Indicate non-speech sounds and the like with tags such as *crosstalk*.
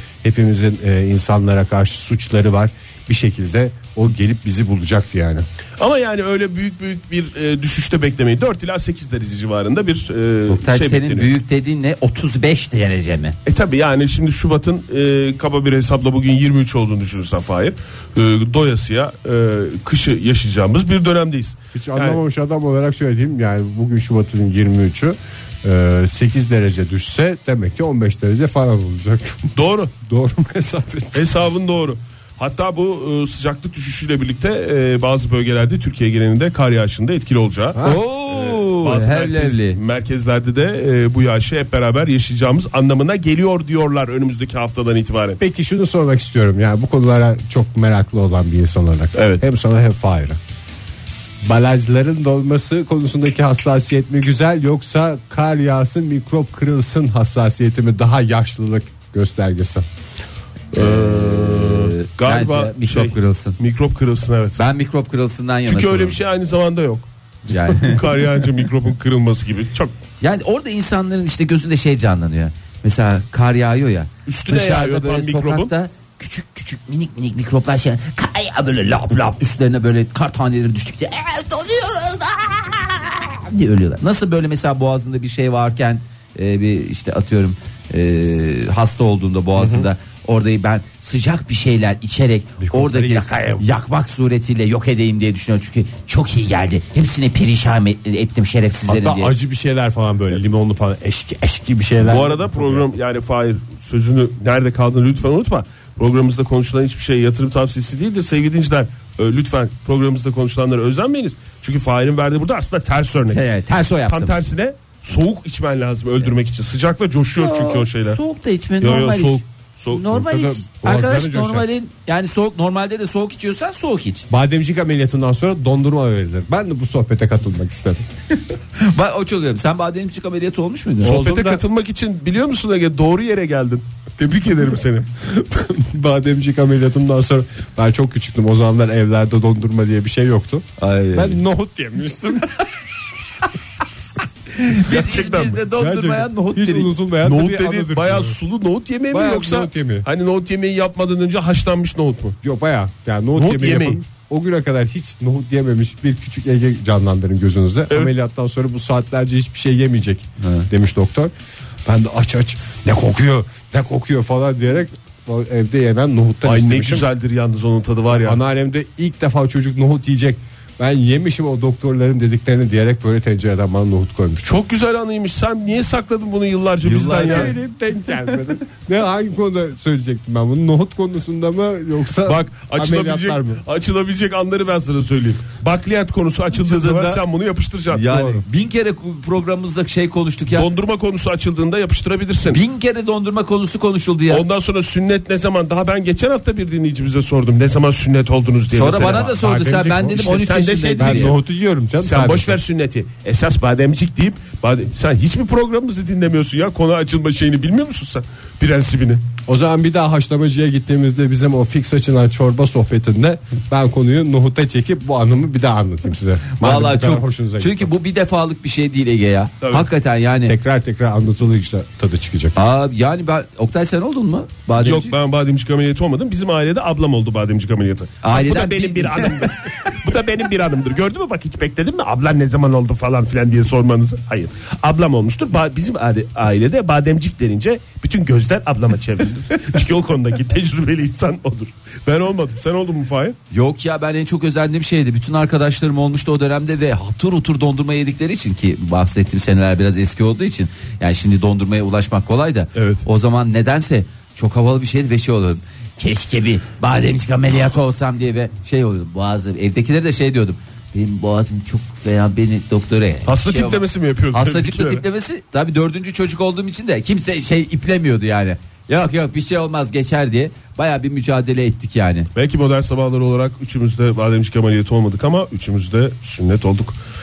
Hepimizin e, insanlara karşı suçları var. Bir şekilde o gelip bizi bulacaktı yani. ama yani öyle büyük büyük bir e, düşüşte beklemeyin. 4 ila 8 derece civarında bir e, Oktay şey senin bekleniyor. büyük dediğin ne? 35 derece mi? E tabi yani şimdi Şubat'ın e, kaba bir hesapla bugün 23 olduğunu düşünürsen Fahir. E, doyasıya e, kışı yaşayacağımız bir dönemdeyiz. Hiç Yani anlamamış adam olarak söyleyeyim yani bugün Şubat'ın 23'ü e, 8 derece düşse demek ki 15 derece falan olacak. *laughs* doğru. Doğru mu hesap ettim? Hesabın doğru. Hatta bu e, sıcaklık düşüşüyle birlikte e, bazı bölgelerde Türkiye genelinde kar yağışında etkili olacağı. Oo, Bazı her merkez- levli. merkezlerde de e, bu yağışı hep beraber yaşayacağımız anlamına geliyor diyorlar önümüzdeki haftadan itibaren. Peki şunu sormak istiyorum yani bu konulara çok meraklı olan bir insan olarak. Evet. Hem sana hem Fahir'e. Balajların dolması konusundaki hassasiyet mi güzel yoksa kar yağsın mikrop kırılsın hassasiyeti mi daha yaşlılık göstergesi? Galiba Bence mikrop şey- kırılsın. Ee, Mikrop kırılsın evet. Ben mikrop kırılsından yana. Çünkü öyle kullanırım. bir şey aynı zamanda yok. Yani, *laughs* Kar yağınca mikropun kırılması gibi çok yani orada insanların işte gözünde şey canlanıyor. Mesela kar yağıyor ya. Üstüne dışarıda yağıyor tam böyle mikrobun. sokakta küçük küçük minik minik mikroplar şey kaya böyle lap lap üstlerine böyle kar taneleri düştükçe "Ee, donuyoruz aa!" diye ölüyorlar. Nasıl böyle mesela boğazında bir şey varken e, bir işte atıyorum e, hasta olduğunda boğazında orada ben sıcak bir şeyler içerek oradaki yakayım. yakmak suretiyle yok edeyim diye düşünüyorum çünkü çok iyi geldi. Hepsini perişan et- ettim şerefsizlerin Hatta diye. acı bir şeyler falan böyle limonlu falan eşki eşki bir şeyler. Bu arada program yani Fahir sözünü nerede kaldığını lütfen unutma. Programımızda konuşulan hiçbir şey yatırım tavsiyesi değildir sevgili dinciler. Ee, Lütfen programımızda konuşulanlara özenmeyiniz. Çünkü Fahir'in verdiği burada aslında ters örnek. Evet, ters o yaptım. Tam tersine soğuk içmen lazım öldürmek için. Sıcakla coşuyor çünkü o şeyler. Soğuk da içme Yo, yo, normal iç. soğuk, soğuk. normal Tabii, iç. boğazları Arkadaş coşar. normalin yani soğuk normalde de soğuk içiyorsan soğuk *laughs* iç. Bademcik ameliyatından sonra dondurma verilir. Ben de bu sohbete katılmak istedim. Bak o çalıyorum. Sen bademcik ameliyatı olmuş muydun? Sohbete Oldum da- katılmak için biliyor musun Ege doğru yere geldin. Tebrik ederim seni. *laughs* Bademcik ameliyatımdan sonra ben çok küçüktüm. O zamanlar evlerde dondurma diye bir şey yoktu. Ay. Ben *laughs* nohut yemiştim. Biz Gerçekten mi? İzmir'de dondurmaya Gerçekten. nohut Hiç dedik. unutulmayan Nohut bir dediğin anıdır. bayağı sulu nohut yemeği mi Bayağı yoksa nohut yemeği. hani nohut yemeği yapmadan önce haşlanmış nohut mu? Yok bayağı. Yani nohut, Nohut yemeği yemeği. yapın. O güne kadar hiç nohut yememiş bir küçük Ege canlandırın gözünüzde. Ameliyattan sonra bu saatlerce hiçbir şey yemeyecek demiş doktor. Ben de aç aç ne kokuyor ne kokuyor falan diyerek o evde yenen nohuttan Ay ne istemişim. güzeldir yalnız onun tadı var ya. Anneannemde ilk defa çocuk nohut yiyecek. Ben yemişim o doktorların dediklerini diyerek böyle tencereden bana nohut koymuş. Çok güzel anıymış. Sen niye sakladın bunu yıllarca, Yıllarca bizden ya? benim denk gelmedi. ne hangi konuda söyleyecektim ben bunu? Nohut konusunda mı yoksa Bak açılabilecek, ameliyatlar mı? açılabilecek anları ben sana söyleyeyim. Bakliyat konusu açıldığı zaman da- sen bunu yapıştıracaksın. Yani Doğru. bin kere ku- programımızda şey konuştuk ya. Dondurma konusu açıldığında yapıştırabilirsin. bin kere dondurma konusu konuşuldu ya. Ondan sonra sünnet ne zaman? Daha ben geçen hafta bir dinleyicimize sordum. Ne zaman sünnet oldunuz diye. Sonra mesela. bana da sordu Bademcik sen ben o- dedim İşte sen de 13 şey yaşındaydım. Ben diyeceksin. nohutu yiyorum canım. Sen sadece. boş ver sünneti. Esas bademcik deyip badem- sen hiçbir programımızı dinlemiyorsun ya. Konu açılma şeyini bilmiyor musun sen? Prensibini. O zaman bir daha haşlamacıya gittiğimizde bizim o fix açılan çorba sohbetinde ben konuyu nohuta çekip bu anımı bir daha anlatayım size. Madem bu Vallahi kadar çok hoşunuza gitti. Çünkü bu bir defalık bir şey değil Ege ya. Tabii. Hakikaten yani. tekrar tekrar anlatılır işte tadı çıkacak. Aa, yani ben Oktay sen oldun mu? Bademcik? Yok ben bademcik ameliyatı olmadım. Bizim ailede ablam oldu bademcik ameliyatı. Bak, bu Aileden da benim bir- bir anımdır. bu da benim bir anımdır. Gördün mü bak hiç bekledin mi? Ablan ne zaman oldu falan filan diye sormanızı. Hayır. Ablam olmuştur. Ba- bizim aile- ailede bademcik denince bütün gözler ablama çevrilir. Çünkü o konudaki tecrübeli insan odur. Ben olmadım. Sen oldun mu Fahir? Yok ya ben en çok özendiğim şeydi. Bütün arkadaşlarım olmuştu o dönemde ve hatır otur dondurma yedikleri için ki bahsettiğim seneler biraz eski olduğu için. Yani şimdi dondurmaya ulaşmak kolay da. Evet. O zaman nedense çok havalı bir şeydi ve şey oluyordum. Keşke bir bademcik ameliyatı olsam diye ve şey oluyordum boğazım. Evdekileri de şey diyordum. Benim boğazım çok fena beni doktora. Hasta şey tiplemesi mi yapıyordun? Hastacıklı Ötekilere? tiplemesi tabii dördüncü çocuk olduğum için de kimse şey iplemiyordu yani. Yok yok bir şey olmaz geçer diye baya bir mücadele ettik yani. Belki modern sabahlar olarak üçümüzde bademcik ameliyatı olmadık ama üçümüzde sünnet olduk.